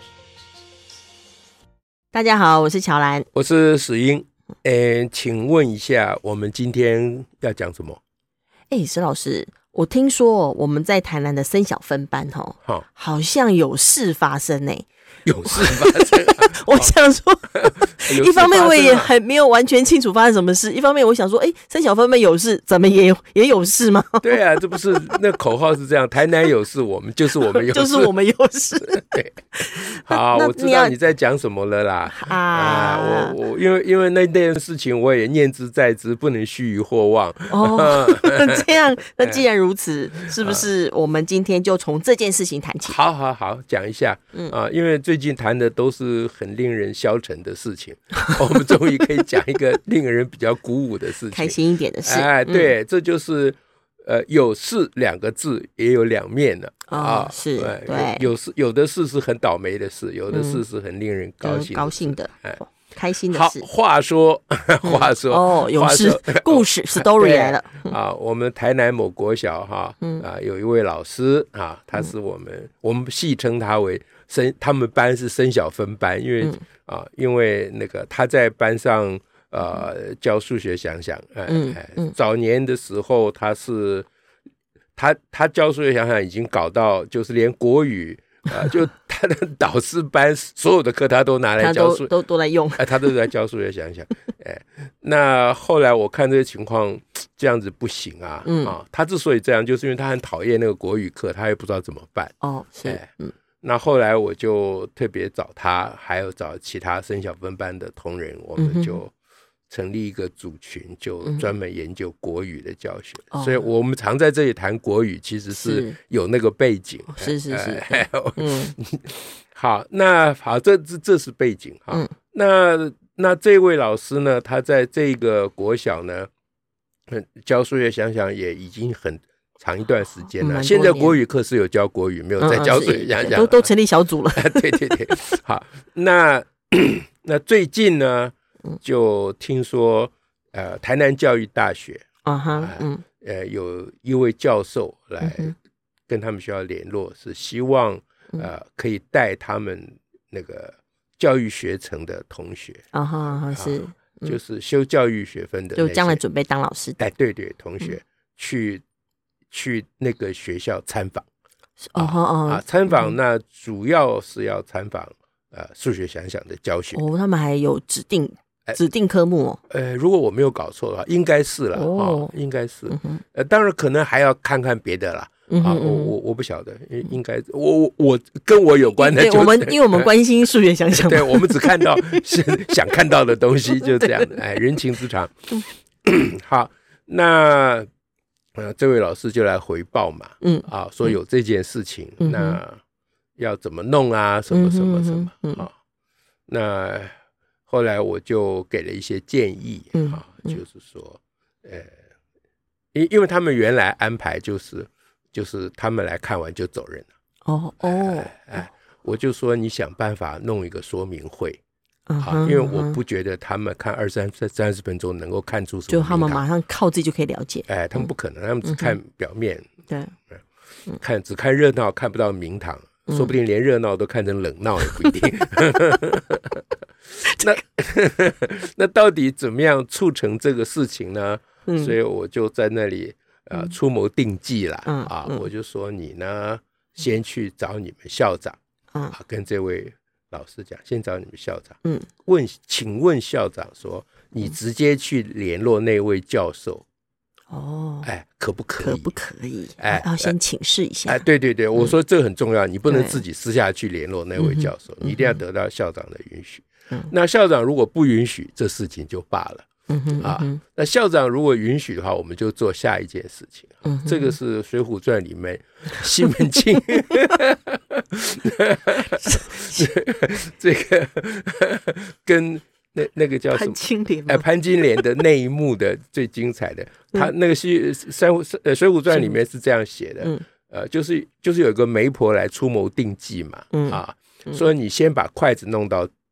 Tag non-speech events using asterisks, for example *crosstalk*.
大家好，我是乔兰，我是史英。嗯，请问一下，我们今天要讲什么？哎，石老师，我听说我们在台南的森小分班哦，好，好像有事发生呢。有事发生，*laughs* 我想说，一方面我也还没有完全清楚发生什么事，一方面我想说，哎，三小分妹有事，咱们也有 *laughs* 也有事吗？对啊，这不是那口号是这样，*laughs* 台南有事，我们就是我们有事，就是我们有事。*laughs* 对，好，我知道你在讲什么了啦。啊，我我因为因为那件事情我也念之在之，不能须臾或忘。哦，这样，那既然如此，是不是我们今天就从这件事情谈起？好好好，讲一下。嗯啊，因为最最近谈的都是很令人消沉的事情，*laughs* 我们终于可以讲一个令人比较鼓舞的事情，开心一点的事。哎，对，这就是呃，有事两个字也有两面的。啊，是，对，有事有的事是很倒霉的事，有的事是很令人高兴高兴的，哎，开心的事。好，话说 *laughs* 话说哦，有事 *laughs* 故事 story 来了。啊，我们台南某国小哈啊，有一位老师啊，他是我们我们戏称他为。森他们班是生小分班，因为、嗯、啊，因为那个他在班上呃教数学想想，哎、早年的时候他是他他教数学想想已经搞到就是连国语啊，就 *laughs* 他的导师班所有的课他都拿来教数，都都来用，哎，他都在教数学想想，哎，那后来我看这个情况这样子不行啊，嗯、啊，他之所以这样，就是因为他很讨厌那个国语课，他也不知道怎么办，哦，是，哎、嗯。那后来我就特别找他，还有找其他生小分班的同仁，我们就成立一个组群，就专门研究国语的教学。所以我们常在这里谈国语，其实是有那个背景。是是是。嗯。*laughs* 好，那好，这这这是背景哈。那那这位老师呢，他在这个国小呢，教数学想想也已经很。长一段时间了，现在国语课是有教国语，没有在教数学想想，都都成立小组了。*laughs* 对对对，好，那那最近呢，就听说呃，台南教育大学啊哈，嗯，呃，有一位教授来跟他们学校联络，是希望呃可以带他们那个教育学程的同学。啊哈，是就是修教育学分的，就将来准备当老师的，哎，对对，同学去。去那个学校参访，哦哦啊，参访那主要是要参访呃数学想想的教学。哦，他们还有指定指定科目哦，呃，如果我没有搞错的话，应该是了哦，应该是，呃，当然可能还要看看别的啦，啊，我我我不晓得，应该我我跟我有关的，我们因为我们关心数学想想，对，我们只看到 *laughs* 想想看到的东西，就这样的，哎，人情之常，*coughs* 好，那。呃，这位老师就来回报嘛，嗯啊，说有这件事情，嗯、那要怎么弄啊？什么什么什么，嗯、啊？那后来我就给了一些建议，嗯、啊，就是说，呃，因因为他们原来安排就是就是他们来看完就走人了，哦哦，哎，哎，我就说你想办法弄一个说明会。好，因为我不觉得他们看二三三十分钟能够看出什么，就他们马上靠自己就可以了解。哎，他们不可能，他们只看表面，对，看只看热闹，看不到名堂，说不定连热闹都看成冷闹也不一定。*laughs* 那 *laughs* 那到底怎么样促成这个事情呢？所以我就在那里呃出谋定计了啊，我就说你呢，先去找你们校长啊，跟这位。老师讲，先找你们校长。嗯，问，请问校长说，你直接去联络那位教授。哦，哎，可不可以？可不可以？哎，要先请示一下。哎，对对对，我说这很重要，你不能自己私下去联络那位教授，你一定要得到校长的允许。那校长如果不允许，这事情就罢了。嗯哼啊，那校长如果允许的话，我们就做下一件事情。嗯，这个是《水浒传》里面 *laughs* 西门庆，*laughs* 这个跟那那个叫什么？潘金莲。哎，潘金莲的那一幕的最精彩的，他那个西《三呃水浒传》里面是这样写的，嗯、呃，就是就是有一个媒婆来出谋定计嘛，嗯、啊，说你先把筷子弄到